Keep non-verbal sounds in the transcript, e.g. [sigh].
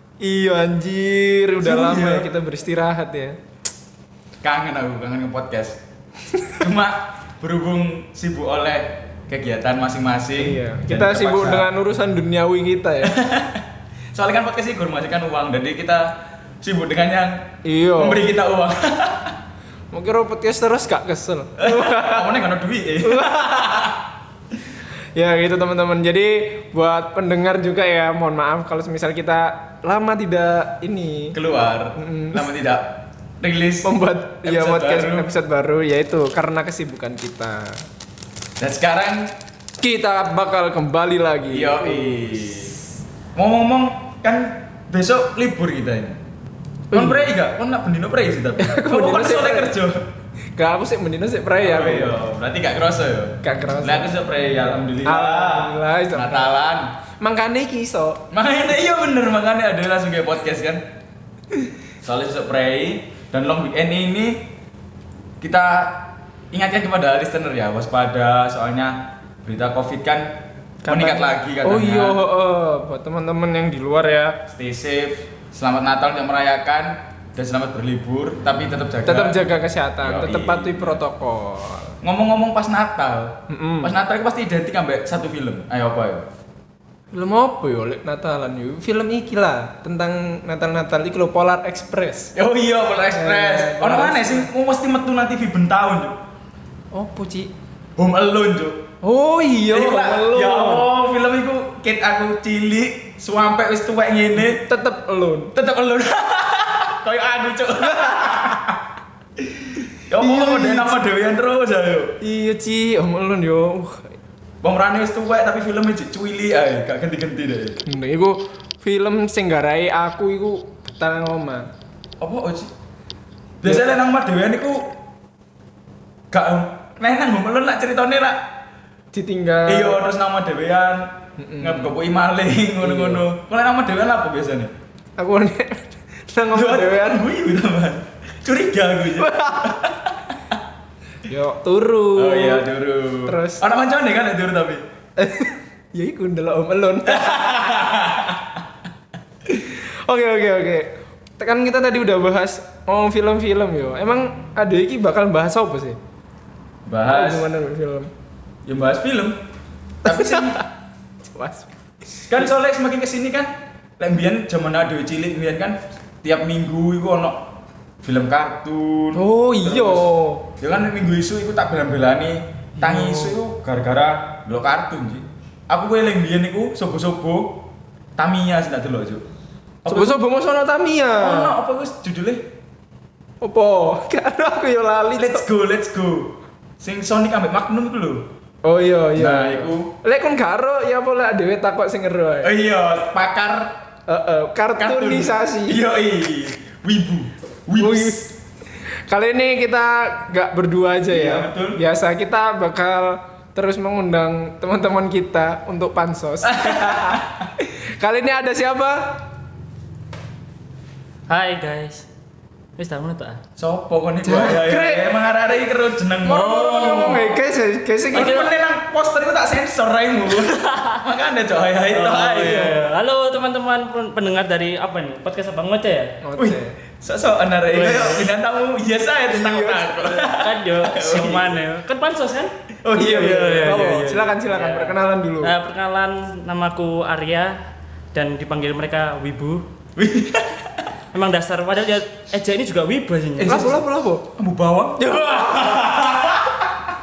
Iya anjir, udah Iya. lama ya kita beristirahat ya. kangen aku kangen nge podcast [laughs] cuma berhubung sibuk oleh kegiatan masing-masing Iya, jadi kita sibuk terpaksa. dengan urusan duniawi kita ya. soalnya kan podcast ini menghasilkan uang jadi kita sibuk dengan yang Iya. memberi kita [laughs] uang Mau kira podcast terus gak kesel. kamu nggak ada duit eh. Ya gitu teman-teman. Jadi buat pendengar juga ya, mohon maaf kalau misal kita lama tidak ini keluar lama tidak rilis membuat ya episode podcast baru. episode baru yaitu karena kesibukan kita. dan sekarang Kita bakal kembali lagi. yoi ngomong-ngomong kan besok libur kita ini Kon prei gak? Kon nak bendino [laughs] prei sih tapi. Kon bendino kon sih sore prei. kerja. Gak aku sih mendino sih pray ya. Oh, iya. berarti gak kerasa ya? Gak kerasa. Lah aku spray alhamdulillah. Alhamdulillah, iso. Natalan. Mangkane iki iso. Makanya iya bener makanya ada langsung kayak podcast kan. Soalnya spray dan long weekend ini kita ingatkan kepada listener ya waspada soalnya berita covid kan meningkat lagi katanya. Oh iya, heeh. buat teman-teman yang di luar ya. Stay safe. Selamat Natal yang merayakan dan selamat berlibur tapi tetap jaga. Tetap jaga kesehatan, Yoi. tetap patuhi protokol. Ngomong-ngomong pas Natal, Mm-mm. pas Natal itu pasti identik ambek satu film. Ayo apa ya? Film apa ya lek Natalan yo? Film iki lah tentang Natal-Natal iki lho Polar Express. Oh iya, Polar Express. Eh, Ono Polar mana sih? Mau mesti metu nanti TV bentahun, Cuk. Opo, Ci? Home Alone, Cuk. Oh iya, Iku lah, alone. Ya Allah, film itu kit aku cilik, suampe wis tuwek ngene, tetep alone. tetep alone. [laughs] Kayak anu, Cuk. [laughs] Ya Allah, Iya, udah iya, nama dewean terus ayo. Iya, Ci, om alone yo. Uh, Pemerannya wis tuwek tapi filmnya cik cuili ae, gak ganti-ganti deh. Nek iku film sing garai aku iku Tanang Roma. Apa oji? Biasanya nang madewean iku gak neng nang Home Alone lah ceritanya lah. Ditinggal. Iya, terus nama dewean ngepukui maling ngono-ngono. Kalau nama dewean apa biasanya? Aku nek [laughs] nang ngomong dhewean. gue itu teman. Curiga gue. Yo turu. Oh iya, dulu. Terus? Ada mancane kan dulu tapi. [laughs] ya iku ndelok Om [laughs] Elon. Oke oke oke. Kan kita tadi udah bahas ngomong film-film yo. Emang ada iki bakal bahas apa sih? Bahas, Hubungan dengan film. ya bahas film. Tapi sih, [laughs] Mas. kan soalnya semakin kesini kan, lembian zaman ada cilik mbiyen kan tiap minggu itu ono film kartun. Oh iya. Terus, Ya kan minggu isu itu tak belan-belani Iya. Tangi isu itu gara-gara delok kartun sih Aku gue yang biyen iku sobo-sobo Tamiya sih tak delok Cuk. Apa iku? Sobo-sobo mau sono Ono, Tamiya. apa wis judulnya? [laughs] Opo? Karo aku yo lali. Let's go, let's go. Sing Sonic ambek Magnum iku lho. Oh iya iya. Nah, iku. Lek kon karo ya apa lek dhewe takok sing ngero. ae. Oh iya, pakar Heeh, kartun. kartunisasi. Oh, iya. Iya, iya. Wibu. Wibu. Kali ini kita nggak berdua aja ya. Iya, betul. Biasa kita bakal terus mengundang teman-teman kita untuk [laughs] pansos. Kali ini ada siapa? Hai guys. Wis tak ah? ngono ta? Sopo kon iki? Ya Krek. ya, emang arek-arek iki karo jenengmu. Ngomong-ngomong ya, guys, ya, guys ya, Iki kita- meneh nang poster iku tak sensor ae [laughs] mu. Makane cok ae Oh, ae tok ae. iya, Halo teman-teman pen- pendengar dari apa nih? Podcast Abang Ngoceh ya? Oke. Wih, sosok anak ini kayak bintang tamu biasa ya tentang Oh, Iya, otak. Kan yo siuman ya. Kan pansos kan? Oh iya iya iya. Oh, iya, iya. Eh, silakan silakan Iya. perkenalan dulu. Nah, perkenalan namaku Arya dan dipanggil mereka Wibu. Emang dasar padahal dia Eja ini juga Wibu aslinya. Lapo lapo lapo. Kamu bawang?